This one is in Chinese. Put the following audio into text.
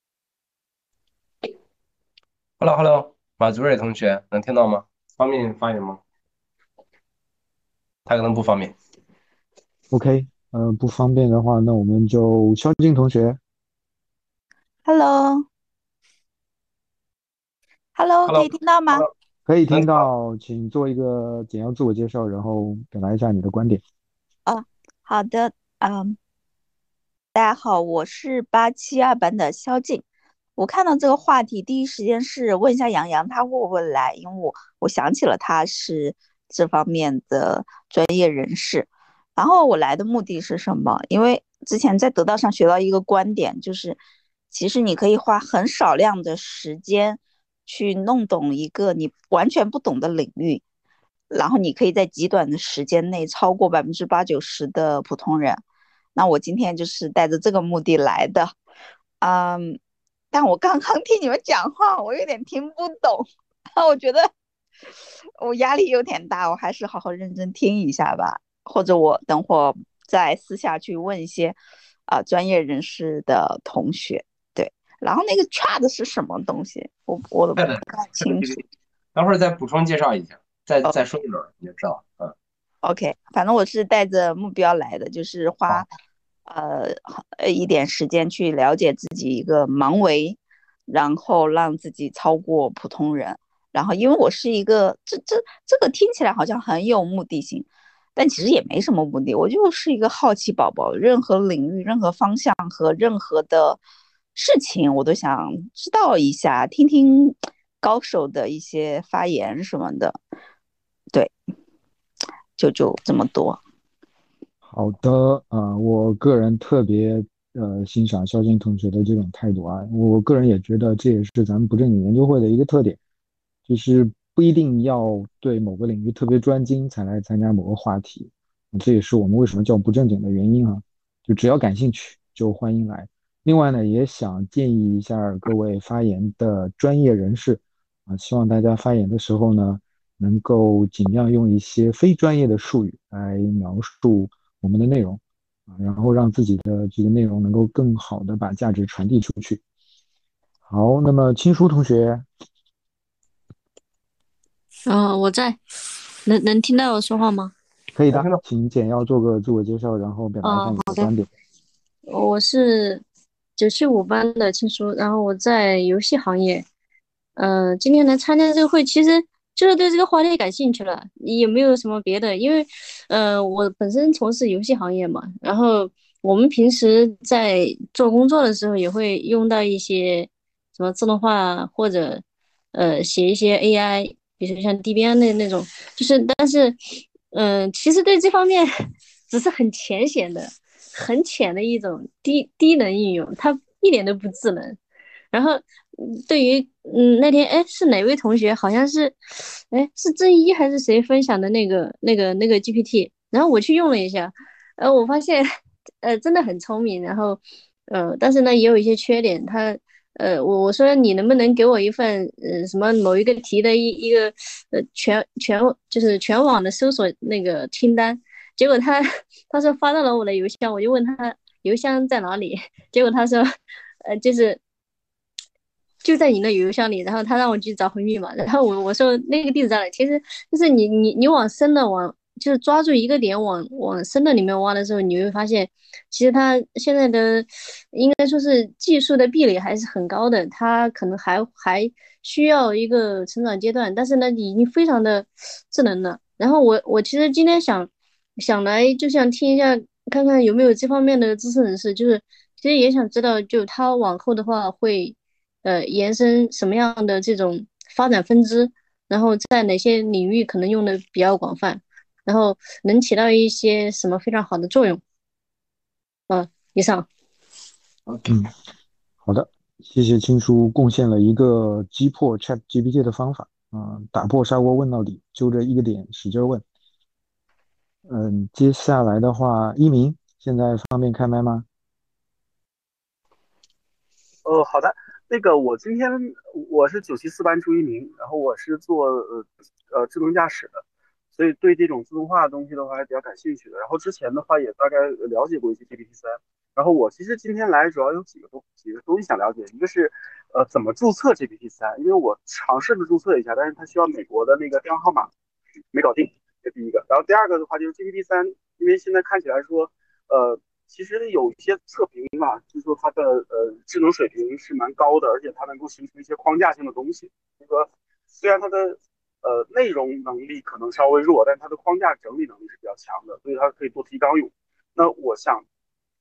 Hello，Hello，马祖蕊同学能听到吗？方便发言吗？他可能不方便。OK，呃，不方便的话，那我们就肖静同学。Hello，Hello，Hello，可以听到吗？可以听到，请做一个简要自我介绍，然后表达一下你的观点。哦，好的，嗯，大家好，我是八七二班的肖静。我看到这个话题，第一时间是问一下杨洋，他会不会来？因为我我想起了他是这方面的专业人士。然后我来的目的是什么？因为之前在得到上学到一个观点，就是其实你可以花很少量的时间去弄懂一个你完全不懂的领域，然后你可以在极短的时间内超过百分之八九十的普通人。那我今天就是带着这个目的来的，嗯。但我刚刚听你们讲话，我有点听不懂，我觉得我压力有点大，我还是好好认真听一下吧，或者我等会再私下去问一些啊、专业人士的同学。对，然后那个 chat 是什么东西？我我都不太清楚。等会儿再补充介绍一下，再再说一轮你就知道。嗯。OK，反正我是带着目标来的，就是花。呃，一点时间去了解自己一个盲维，然后让自己超过普通人。然后，因为我是一个，这这这个听起来好像很有目的性，但其实也没什么目的。我就是一个好奇宝宝，任何领域、任何方向和任何的事情，我都想知道一下，听听高手的一些发言什么的。对，就就这么多。好的，呃，我个人特别呃欣赏肖静同学的这种态度啊，我个人也觉得这也是咱们不正经研究会的一个特点，就是不一定要对某个领域特别专精才来参加某个话题，这也是我们为什么叫不正经的原因啊，就只要感兴趣就欢迎来。另外呢，也想建议一下各位发言的专业人士啊，希望大家发言的时候呢，能够尽量用一些非专业的术语来描述。我们的内容啊，然后让自己的这个内容能够更好的把价值传递出去。好，那么青书同学，嗯，我在，能能听到我说话吗？可以的，请简要做个自我介绍，然后表达一下你的观点。我是九七五班的青书，然后我在游戏行业，呃，今天来参加这个会，其实。就是对这个话题感兴趣了，也没有什么别的，因为，呃，我本身从事游戏行业嘛，然后我们平时在做工作的时候也会用到一些什么自动化或者，呃，写一些 AI，比如像 DBN 那那种，就是，但是，嗯、其实对这方面 只是很浅显的、很浅的一种低低能应用，它一点都不智能。然后，对于嗯那天哎是哪位同学？好像是，哎是郑一还是谁分享的那个那个那个 GPT？然后我去用了一下，呃我发现呃真的很聪明。然后呃但是呢也有一些缺点。它呃我我说你能不能给我一份呃什么某一个题的一一个呃全全就是全网的搜索那个清单？结果他他说发到了我的邮箱，我就问他邮箱在哪里？结果他说呃就是。就在你的邮箱里，然后他让我去找回密码，然后我我说那个地址在哪？其实就是你你你往深的往，就是抓住一个点往往深的里面挖的时候，你会发现，其实它现在的应该说是技术的壁垒还是很高的，它可能还还需要一个成长阶段，但是呢，已经非常的智能了。然后我我其实今天想想来就想听一下，看看有没有这方面的知识人士，就是其实也想知道，就他往后的话会。呃，延伸什么样的这种发展分支，然后在哪些领域可能用的比较广泛，然后能起到一些什么非常好的作用？嗯，以上。嗯，好的，谢谢青叔贡献了一个击破 Chat GPT 的方法啊、嗯，打破砂锅问到底，就这一个点使劲问。嗯，接下来的话，一鸣现在方便开麦吗？哦，好的。那个，我今天我是九七四班朱一鸣，然后我是做呃呃智能驾驶的，所以对这种自动化的东西的话还比较感兴趣的。然后之前的话也大概了解过一些 GPT 三，然后我其实今天来主要有几个东几个东西想了解，一个是呃怎么注册 GPT 三，因为我尝试着注册一下，但是它需要美国的那个电话号码，没搞定，这第一个。然后第二个的话就是 GPT 三，因为现在看起来说呃其实有一些测评吧，就是说它的呃智能水平是蛮高的，而且它能够形成一些框架性的东西，就是说虽然它的呃，内容能力可能稍微弱，但它的框架整理能力是比较强的，所以它可以做提纲用。那我想，